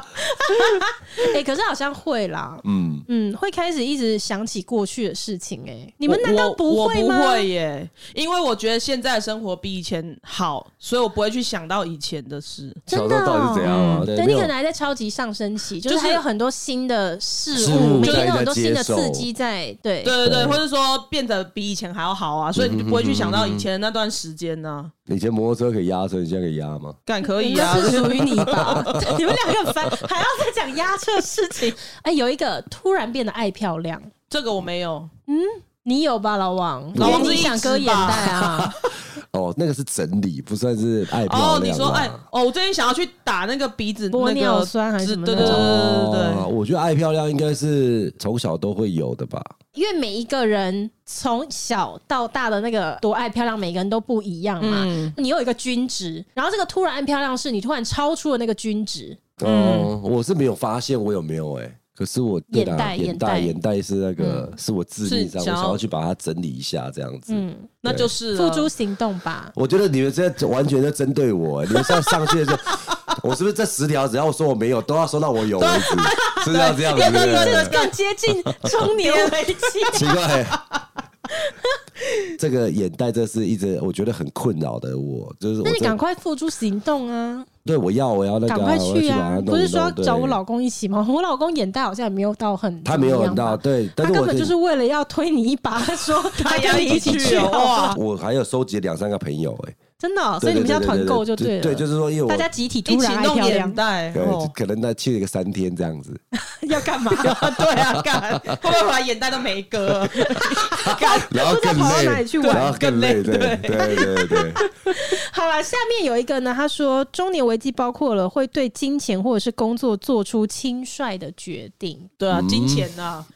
哎、可是好像会啦，嗯，嗯，会开始一直想起过去的事情、哎，你你们难道不会我吗？不会耶，因为我觉得现在的生活比以前好，所以我不会去想到以前的事。真小的时候到底是怎样啊？对对，哦你没有可能还在超级上升期，就是就是还有很多新的事事物，物每天在有很多在接新的刺受激在，对对对对，对或者说变得比以前还要好啊，所以你就不会去想到以前的那段时间呢、以前摩托车可以压车，你现在可以压吗？干可以啊那，是属于你 吧？你们两个很烦，还要再讲压车的事情。哎、有一个突然变得爱漂亮，这个我没有，你有吧，老王？老王因为是你一想直割眼吧袋啊？哦，那个是整理，不算是爱漂亮啦。哦，你说哎，啊哦，我最近想要去打那个鼻子玻那尿个酸还是脂什么对那对对种对对哦，我觉得爱漂亮应该是从小都会有的吧。因为每一个人从小到大的那个多爱漂亮，每个人都不一样嘛。嗯你有一个均值，然后这个突然爱漂亮是你突然超出了那个均值，哦，我是没有发现我有没有哎、可是我对啦眼袋眼眼袋袋眼袋是那个、是我致命伤，是我想想要要去把它整理一下这样子。嗯，那就是付了诸行动吧。我觉得你们这完全在针对我、你们上上去的时候，我是不是这十条只要我说我没有，都要说到我有为止，是要这 样子？因为你这对个不对更接近中年危 机。奇怪、这个眼袋这是一直我觉得很困扰的我，就是我那你真赶快付诸行动啊！对我要我要那个、赶啊，快我要去去把它啊！弄不是说要一弄找我对老公一起吗？ 我老公眼袋好像也没有到很，他没有很大，到，对，但他是根我本的就是为了要推你一把，他说 他他要跟你一一起起去去好不好哇，我还有收集两三个朋友哎、真的哦、所以你们现在团购就对了，对，就是说，因为我大家集体一突起然爱弄漂眼亮，袋对哦，可能那去个三天这样 子，要干 嘛？对啊，干会不会把眼袋都没割？啊嗯干然后不知道更跑到累哪里去，玩然后更更累累，对对对对对对，好了，下面有一个呢，他说中年危机包括了会对金钱或者是工作做出轻率的决嗯定。对啊，金钱啊，